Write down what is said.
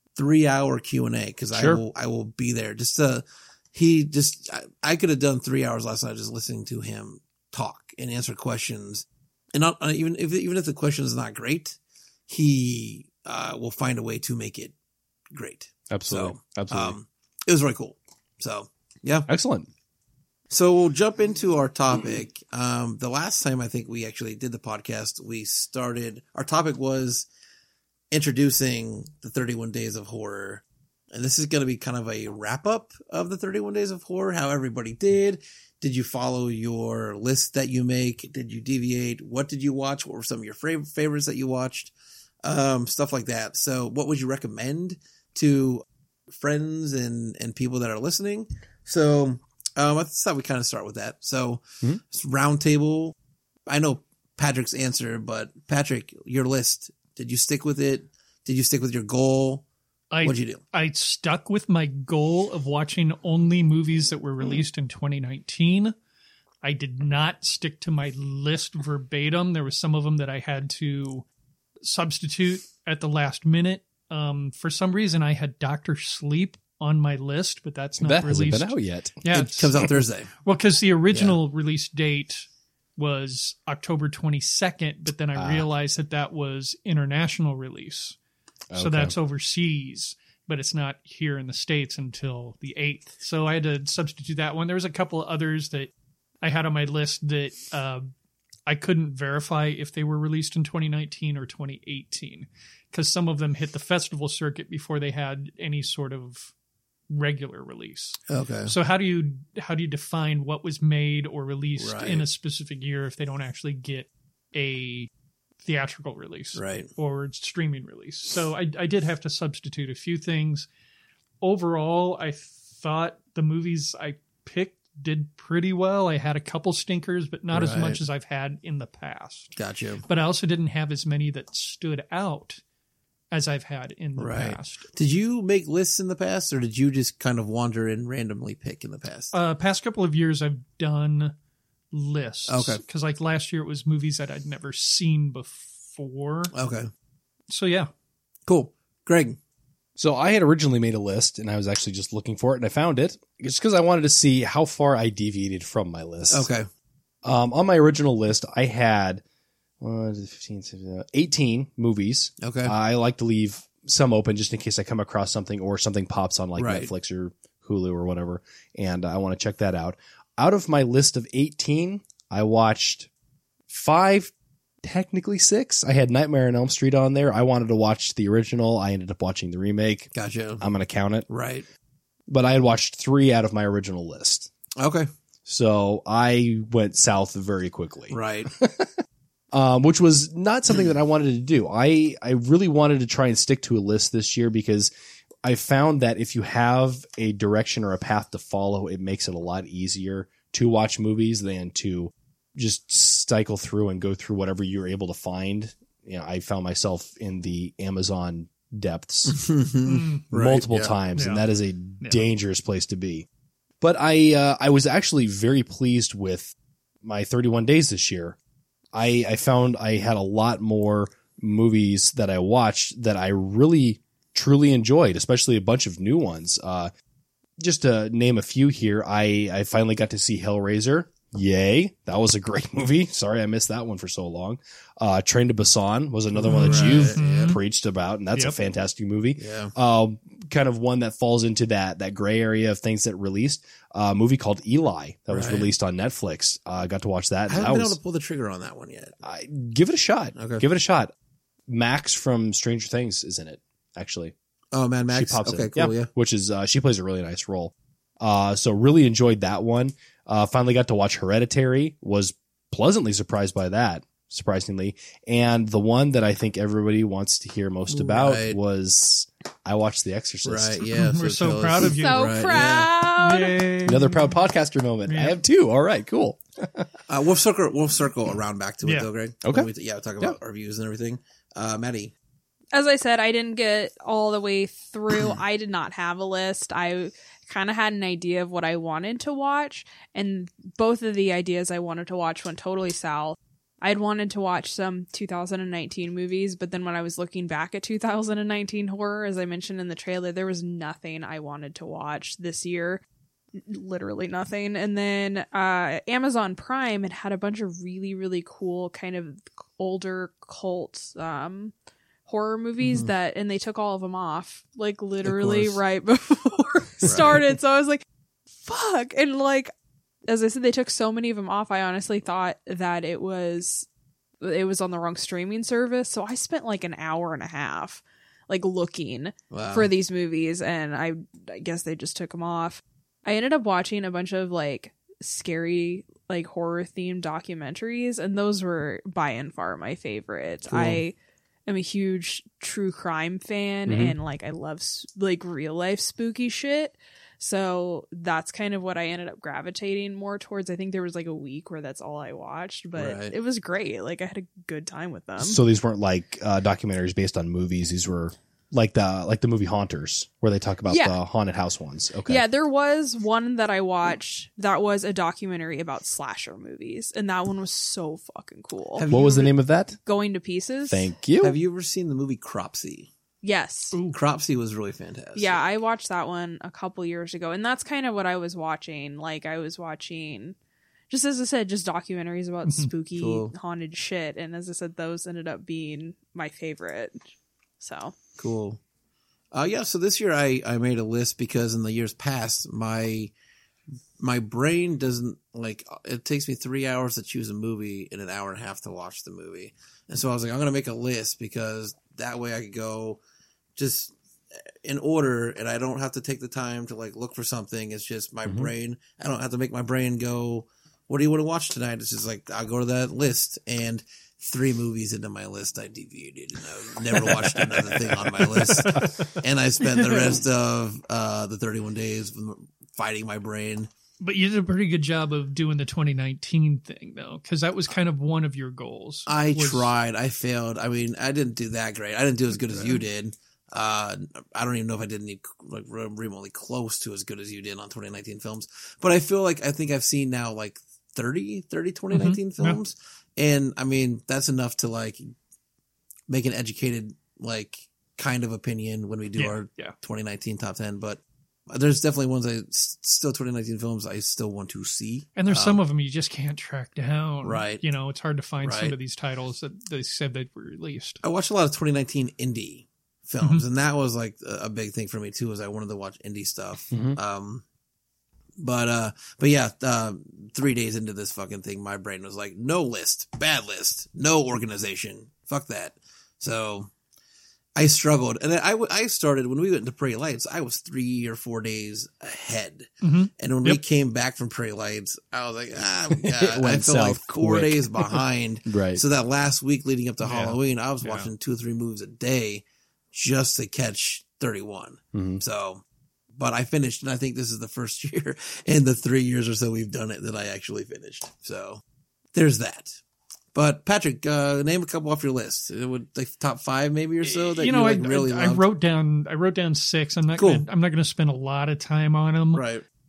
three hour Q and A. Cause I Sure. will, I will be there just to, he just, I, I could have done three hours last night just listening to him talk and answer questions. And not, uh, even if, even if the question is not great, he uh, will find a way to make it great. Absolutely. Absolutely. Um, it was really cool. So yeah, Excellent. so we'll jump into our topic. Um, the last time I think we actually did the podcast, we started our topic was introducing the 31 Days of Horror. And this is going to be kind of a wrap up of the 31 Days of Horror, how everybody did. Did you follow your list that you make? Did you deviate? What did you watch? What were some of your fav- favorites that you watched? Um, stuff like that. So, what would you recommend to friends and, and people that are listening? So, Um, I just thought we kind of start with that. So, Mhm. it's round table. I know Patrick's answer, but Patrick, your list. Did you stick with it? Did you stick with your goal? I What'd you do? I stuck with my goal of watching only movies that were Mm-hmm. released in 2019. I did not stick to my list verbatim. There were some of them that I had to substitute at the last minute. Um, for some reason, I had Doctor Sleep on my list, but that's not that hasn't released. been out yet. Yeah, It comes out Thursday. well, because the original release date was October 22nd, but then I Ah. realized that that was international release. So Okay. that's overseas, but it's not here in the States until the 8th. So I had to substitute that one. There was a couple of others that I had on my list that uh, I couldn't verify if they were released in 2019 or 2018 because some of them hit the festival circuit before they had any sort of regular release. Okay. So how do you how do you define what was made or released Right. in a specific year if they don't actually get a theatrical release? Right. or streaming release. So I, I did have to substitute a few things. Overall, I thought the movies I picked did pretty well. I had a couple stinkers, but not as Right. much as I've had in the past. Gotcha. But I also didn't have as many that stood out as I've had in the Right. past. Did you make lists in the past, or did you just kind of wander and randomly pick in the past? Uh, past couple of years, I've done lists. Okay. Because like last year, it was movies that I'd never seen before. okay. So yeah, Cool. Greg. So I had originally made a list, and I was actually just looking for it, and I found it just because I wanted to see how far I deviated from my list. Okay. Um, on my original list, I had uh, 15, 17, uh, 18 movies. Okay. I like to leave some open just in case I come across something or something pops on like Right. Netflix or Hulu or whatever, and I want to check that out. Out of my list of 18, I watched five, technically six. I had Nightmare on Elm Street on there. I wanted to watch the original. I ended up watching the remake. gotcha. I'm going to count it. Right. But I had watched three out of my original list. Okay. So I went south very quickly Right. um, which was not something that I wanted to do. I I really wanted to try and stick to a list this year because I found that if you have a direction or a path to follow, it makes it a lot easier to watch movies than to just cycle through and go through whatever you're able to find. You know, I found myself in the Amazon Mm-hmm. depths Mm, Right, multiple yeah. times, and Yeah. that is a dangerous place to be. But I uh, I was actually very pleased with my 31 days this year. I I found I had a lot more movies that I watched that I really truly enjoyed, especially a bunch of new ones. Uh, just to name a few here, I I finally got to see Hellraiser. Yay! That was a great movie. Sorry I missed that one for so long. Uh, Train to Busan was another one that Right, you've yeah. preached about, and that's Yep. a fantastic movie Yeah. um, kind of one that falls into that that gray area of things that released. Uh, a movie called Eli that was Right. released on Netflix. Uh, I got to watch that. I and haven't that been was able to pull the trigger on that one yet. I, give it a shot. Okay. Give it a shot. Max from Stranger Things is in it. Actually, Oh, Mad Max. she pops okay. in. Cool. Yeah. which is uh, she plays a really nice role. Uh, so really enjoyed that one. Uh, finally got to watch Hereditary. Was pleasantly surprised by that. Surprisingly, and the one that I think everybody wants to hear most about Right. was I watched The Exorcist. Right. Yeah. We're so tell us- proud of you. So Right, yeah. proud. Mm. Yay. Another proud podcaster moment. Yeah. I have two. All right, cool. Uh, we'll circle. We'll circle around back to it Yeah. though, Greg. Okay. When We, yeah. We'll talk about our views and everything. Uh, Maddie. as I said, I didn't get all the way through. I did not have a list. I kind of had an idea of what I wanted to watch, and both of the ideas I wanted to watch went totally south. I'd wanted to watch some 2019 movies, but then when I was looking back at 2019 horror, as I mentioned in the trailer, there was nothing I wanted to watch this year. Literally nothing. And then uh, Amazon Prime had had a bunch of really, really cool kind of older cult um, horror movies Mhm. that and they took all of them off like literally course. right before it started so i was like fuck and like as i said they took so many of them off i honestly thought that it was it was on the wrong streaming service so i spent like an hour and a half like looking Wow. for these movies and I, I guess they just took them off i ended up watching a bunch of like scary like horror themed documentaries and those were by and far my favorite Cool. i am a huge true crime fan Mhm. Mm-hmm. and like i love s- like real life spooky shit So that's kind of what I ended up gravitating more towards. I think there was like a week where that's all I watched, but Right. it was great. Like I had a good time with Um, them. so these weren't like uh, documentaries based on movies. These were like the like the movie Haunters, where they talk about Yeah. the haunted house ones. Okay. Yeah, there was one that I watched that was a documentary about slasher movies, and that one was so fucking cool. Have What you was the ever- name of that? Going to pieces. Thank you. Have you ever seen the movie Cropsy? yes. Ooh. Cropsy was really fantastic. Yeah, I watched that one a couple years ago, and that's kind of what I was watching. Like I was watching, just as I said, just documentaries about spooky Cool. haunted shit, and as I said, those ended up being my favorite. So Cool. Uh, yeah. So this year I, I made a list because in the years past my my brain doesn't like uh, it takes me three hours to choose a movie and an hour and a half to watch the movie, and so I was like I'm gonna make a list because that way I could go just uh, in order and I don't have to take the time to like look for something. It's just my Mhm. brain. I don't have to make my brain go. What do you want to watch tonight? It's just like I'll go to that list and three movies into my list I deviated and I never watched another thing on my list. And I spent the rest of uh, the 31 days fighting my brain. But you did a pretty good job of doing the 2019 thing, though, because that was kind of one of your goals. I was- tried. I failed. I mean, I didn't do that great. I didn't do as good as you did. Uh, I don't even know if I did any like re- remotely close to as good as you did on 2019 films, but I feel like I think I've seen now like 30, 30 2019 Mhm. Yeah. films. And I mean, that's enough to like make an educated, like kind of opinion when we do Yeah, our yeah. 2019 top 10, but there's definitely ones I s- still 2019 films I still want to see. And there's Um, some of them you just can't track down. Right. You know, it's hard to find some Right. Uh, of these titles that they said they were released. I watched a lot of 2019 indie Mm-hmm. films, and that was like a a big thing for me too. Is I wanted to watch indie stuff. Mhm. Um, but uh, but yeah, uh, three days into this fucking thing, my brain was like, no list, bad list, no organization, fuck that. So I struggled, and I I started when we went to Prairie Lights. I was three or four days ahead. hmm And when we Yep. came back from Prairie Lights, I was like, ah, God, It I went felt like south four quick. days behind. Right. So that last week leading up to Yeah. Halloween, I was Yeah. watching two or three movies a day just to catch 31. Mhm. So, but I finished, and I think this is the first year in the three years or so we've done it that I actually finished. So there's that. But Patrick, uh, name a couple off your list. It would like top five maybe or so that you know like, Eh, I really I, I loved. wrote down I wrote down six. I'm not Cool. gonna I'm not gonna spend a lot of time on them. right